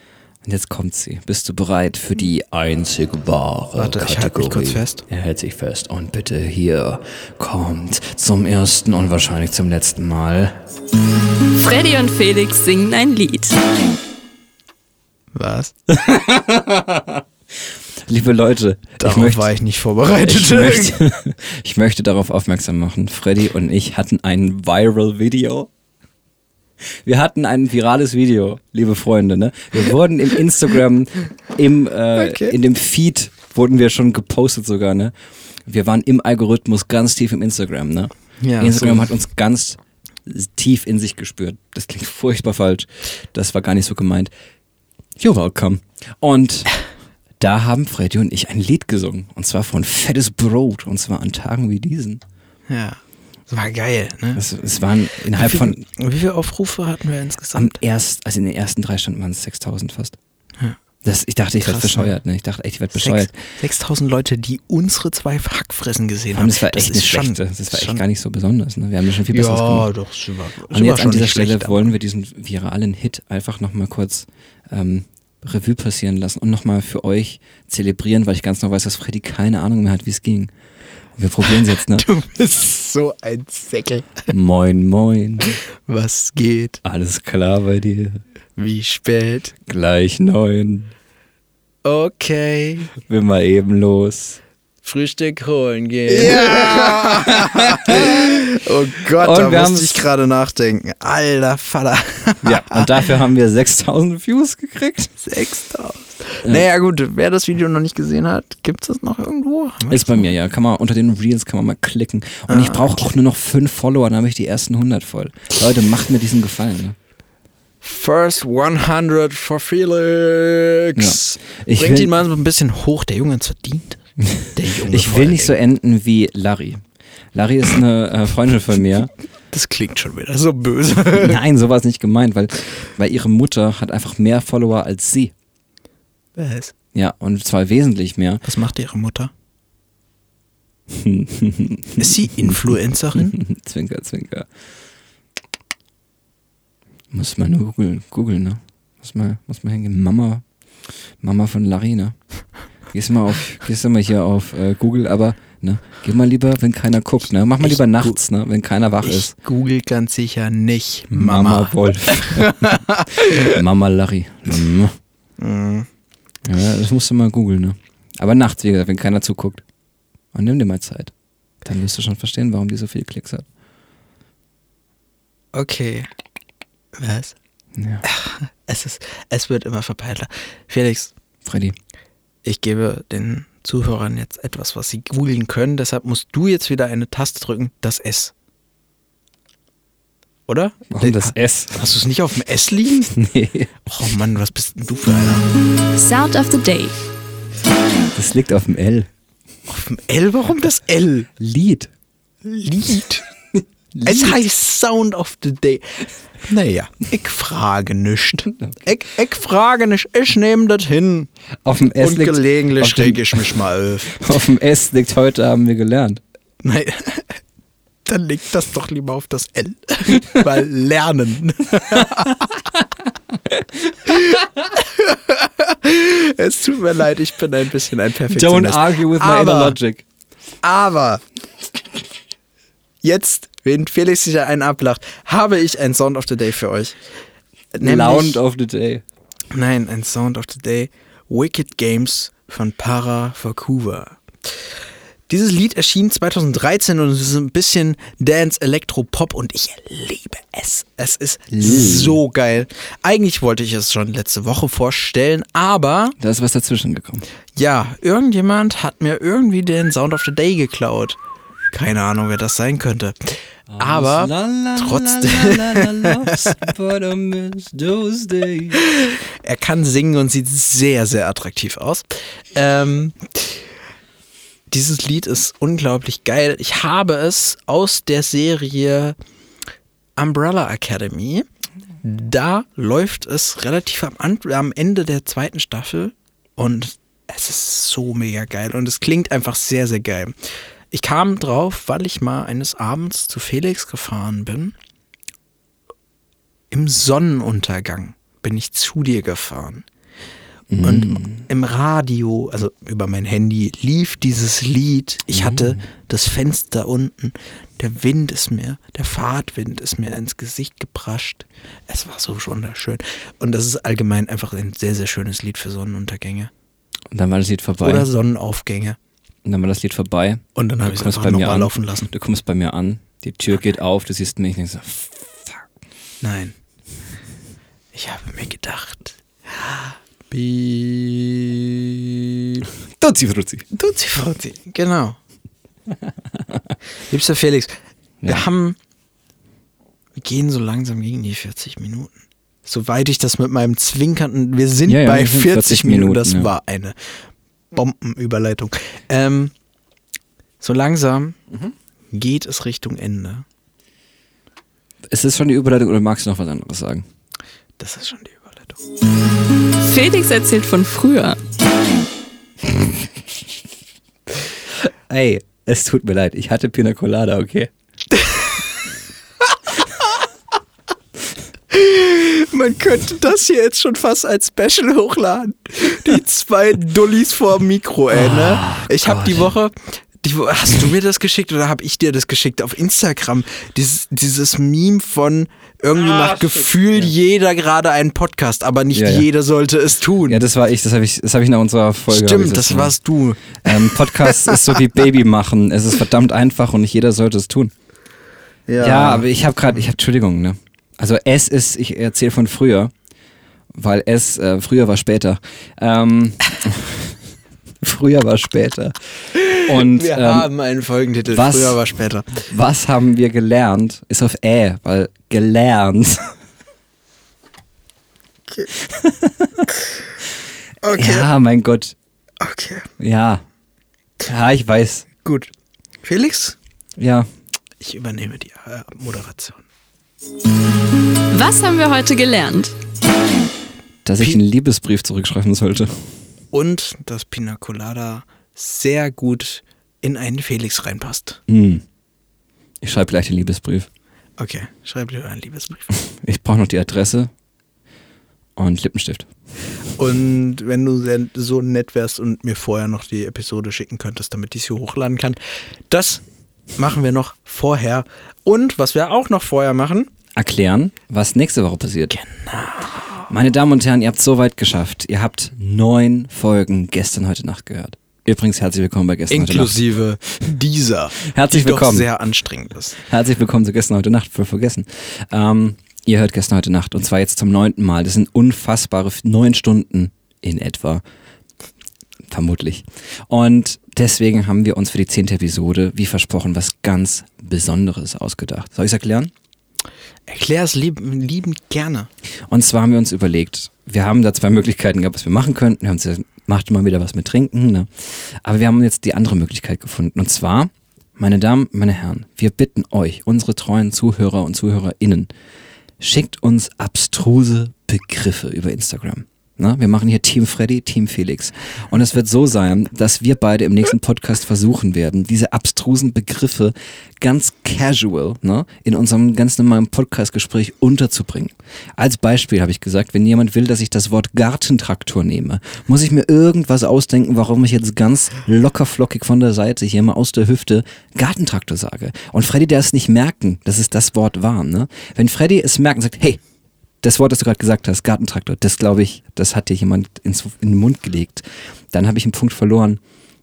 Und jetzt kommt sie. Bist du bereit für die einzig wahre Warte, ich halte mich Kategorie? kurz fest. Er hält sich fest. Und bitte hier kommt zum ersten und wahrscheinlich zum letzten Mal. Freddy und Felix singen ein Lied. Was? Liebe Leute, Darauf ich möchte, war ich nicht vorbereitet. ich, möchte, ich möchte darauf aufmerksam machen. Freddy und ich hatten ein Viral-Video. Wir hatten ein virales Video, liebe Freunde. Ne? Wir wurden im Instagram im, äh, Okay. in dem Feed wurden wir schon gepostet sogar, ne? Wir waren im Algorithmus ganz tief im Instagram, ne? Ja, Instagram so. hat uns ganz tief in sich gespürt. Das klingt furchtbar falsch. Das war gar nicht so gemeint. You're welcome. Und da haben Freddy und ich ein Lied gesungen. Und zwar von Fettes Brot. Und zwar an Tagen wie diesen. Ja. Das war geil, ne? Es, es waren innerhalb wie, von viel, wie viele Aufrufe hatten wir am insgesamt? erst, also in den ersten drei Stunden waren es 6000 fast. Ja. Das, ich dachte, ich werde bescheuert, ne? Ich dachte echt, ich werde bescheuert. Sechs- 6000 Leute, die unsere zwei Hackfressen gesehen haben. das war echt eine ist schon- schlechte. Das war echt schon- gar nicht so besonders. Ne? Wir haben ja schon viel Besseres Ja, gemacht. doch, super. Und jetzt an dieser Stelle wollen wir diesen viralen Hit einfach nochmal kurz ähm, Revue passieren lassen und nochmal für euch zelebrieren, weil ich ganz noch weiß, dass Freddy keine Ahnung mehr hat, wie es ging. Und wir probieren es jetzt, ne? Du bist so ein Säckel. moin, moin. Was geht? Alles klar bei dir? Wie spät? Gleich neun. Okay. Bin mal eben los. Frühstück holen gehen. Ja! oh Gott, Und da musste ich gerade nachdenken. Alter Vater. Ja, und dafür haben wir 6000 Views gekriegt. 6000. Naja, gut, wer das Video noch nicht gesehen hat, gibt es das noch irgendwo? Ist bei mir, ja. Kann man unter den Reels kann man mal klicken. Und ich brauche auch nur noch fünf Follower, dann habe ich die ersten 100 voll. Leute, macht mir diesen Gefallen. Ne? First 100 for Felix. Ja. Ich Bringt ihn mal so ein bisschen hoch. Der Junge hat's verdient. Der Junge Ich will nicht so enden wie Larry. Larry ist eine äh, Freundin von mir. Das klingt schon wieder so böse. Nein, so war es nicht gemeint, weil, weil ihre Mutter hat einfach mehr Follower als sie. Was? Ja, und zwar wesentlich mehr. Was macht ihre Mutter? Ist sie Influencerin? zwinker, zwinker. Muss man nur googeln, googeln, ne? Muss mal, muss mal hingehen. Mama, Mama von Larry, ne? Gehst mal auf, gehst du mal hier auf äh, Google, aber, ne? Geh mal lieber, wenn keiner guckt, ne? Mach mal Ich lieber nachts, ne? Wenn keiner wach Ich ist. google ganz sicher nicht Mama. Wolf. Mama Larry. Mhm. Mhm. Ja, das musst du mal googeln, ne? Aber nachts, wie gesagt, wenn keiner zuguckt. Und nimm dir mal Zeit. Dann wirst du schon verstehen, warum die so viele Klicks hat. Okay. Was? Ja. Es, ist, es wird immer verpeilter. Felix, Freddy. ich gebe den Zuhörern jetzt etwas, was sie googeln können. Deshalb musst du jetzt wieder eine Taste drücken, das S. Oder? Warum das S? Hast du es nicht auf dem S liegen? Nee. Oh Mann, was bist denn du für einer? Sound of the Day. Das liegt auf dem L. Auf dem L? Warum das L? Lied. Lied. Es heißt Sound of the Day. Naja, ich frage nicht. Ich, ich frage nicht, ich nehme das hin. Auf dem S Und liegt. gelegentlich stecke ich mich mal auf. Auf dem S liegt heute, haben wir gelernt. Nein, dann legt das doch lieber auf das L. Weil lernen. es tut mir leid, ich bin ein bisschen ein Perfektionist. Don't argue with my Aber- inner logic. Aber jetzt, wenn Felix sich einen ablacht, habe ich ein Sound of the Day für euch. Nämlich, Sound of the Day. nein, ein Sound of the Day. Wicked Games von Para Vancouver. Dieses Lied erschien 2013 und es ist ein bisschen Dance, Elektro, Pop und ich liebe es. Es ist so geil. Eigentlich wollte ich es schon letzte Woche vorstellen, aber Da ist was dazwischen gekommen. ja, irgendjemand hat mir irgendwie den Sound of the Day geklaut. Keine Ahnung, wer das sein könnte. Aber trotzdem, er kann singen und sieht sehr, sehr attraktiv aus. Ähm, dieses Lied ist unglaublich geil. Ich habe es aus der Serie Umbrella Academy. Da läuft es relativ am, am Ende der zweiten Staffel und es ist so mega geil und es klingt einfach sehr, sehr geil. Ich kam drauf, weil ich mal eines Abends zu Felix gefahren bin. Im Sonnenuntergang bin ich zu dir gefahren. Und im Radio, also über mein Handy, lief dieses Lied. Ich hatte das Fenster unten. Der Wind ist mir, der Fahrtwind ist mir ins Gesicht geprascht. Es war so wunderschön. Und das ist allgemein einfach ein sehr, sehr schönes Lied für Sonnenuntergänge. Und dann war das Lied vorbei. Oder Sonnenaufgänge. Und dann war das Lied vorbei. Und dann habe ich es bei mir nochmal an. laufen lassen. Du kommst bei mir an. Die Tür geht auf. Du siehst mich. Und denkst so, Nein. Ich habe mir gedacht, Happy Tutti Frutti. Tutti Frutti, genau. Liebster Felix, wir Ja. haben, wir gehen so langsam gegen die 40 Minuten. Soweit ich das mit meinem zwinkernden, wir sind Ja, ja, bei wir sind 40, 40 Minuten, Minuten, das war eine Bombenüberleitung. Ähm, so langsam Mhm. geht es Richtung Ende. Ist das schon die Überleitung oder magst du noch was anderes sagen? Das ist schon die Überleitung. Felix erzählt von früher. Ey, es tut mir leid, ich hatte Pina Colada, okay? Man könnte das hier jetzt schon fast als Special hochladen. Die zwei Dullis vor dem Mikro, ey, ne? Ich habe die Woche. Die, hast du mir das geschickt oder habe ich dir das geschickt auf Instagram? Dieses, dieses Meme von irgendwie nach Gefühl jeder gerade einen Podcast, aber nicht Ja, ja. jeder sollte es tun. Ja, das war ich, das habe ich, das hab ich nach unserer Folge. Stimmt, das gemacht. warst du. Ähm, Podcast ist so wie Baby machen. Es ist verdammt einfach und nicht jeder sollte es tun. Ja, aber ich habe gerade, ich habe, Entschuldigung, ne? Also es ist, ich erzähle von früher, weil es, äh, früher war später. Ähm, früher war später. Und wir ähm, haben einen Folgentitel. was- Früher war später. was haben wir gelernt? Ist auf Ä, weil gelernt. Okay. Ja, mein Gott. Okay. Ja. Ja, ich weiß. Gut. Felix, Ja. ich übernehme die äh, Moderation. Was haben wir heute gelernt? Dass ich einen Liebesbrief zurückschreiben sollte. und dass Pina Colada sehr gut in einen Felix reinpasst. Hm. Ich schreibe gleich den Liebesbrief. Okay, schreib dir einen Liebesbrief. Ich brauche noch die Adresse und Lippenstift. Und wenn du so nett wärst und mir vorher noch die Episode schicken könntest, damit ich sie hochladen kann, das machen wir noch vorher. Und was wir auch noch vorher machen, Erklären, was nächste Woche passiert. Genau. Meine Damen und Herren, ihr habt so weit geschafft. Ihr habt neun Folgen gestern heute Nacht gehört. Übrigens, herzlich willkommen bei gestern heute Nacht. inklusive dieser, Herzlich die willkommen. doch sehr anstrengend ist. Herzlich willkommen zu gestern heute Nacht, voll vergessen. Ähm, ihr hört gestern heute Nacht und zwar jetzt zum neunten Mal. Das sind unfassbare neun Stunden in etwa. Vermutlich. Und deswegen haben wir uns für die zehnte Episode, wie versprochen, was ganz Besonderes ausgedacht. Soll ich es erklären? Erklär es lieb, liebend gerne. Und zwar haben wir uns überlegt, wir haben da zwei Möglichkeiten gehabt, was wir machen könnten. Wir haben uns gesagt, macht mal wieder was mit Trinken. Ne? Aber wir haben jetzt die andere Möglichkeit gefunden. Und zwar, meine Damen, meine Herren, wir bitten euch, unsere treuen Zuhörer und ZuhörerInnen, schickt uns abstruse Begriffe über Instagram. Na, wir machen hier Team Freddy, Team Felix. Und es wird so sein, dass wir beide im nächsten Podcast versuchen werden, diese abstrusen Begriffe ganz casual ne, in unserem ganz normalen Podcastgespräch unterzubringen. Als Beispiel habe ich gesagt, wenn jemand will, dass ich das Wort Gartentraktor nehme, muss ich mir irgendwas ausdenken, warum ich jetzt ganz locker flockig von der Seite hier mal aus der Hüfte Gartentraktor sage. Und Freddy der es nicht merken, dass es das Wort war. Ne? Wenn Freddy es merkt und sagt, hey, das Wort, das du gerade gesagt hast, Gartentraktor, das glaube ich, das hat dir jemand ins, in den Mund gelegt. Dann habe ich einen Punkt verloren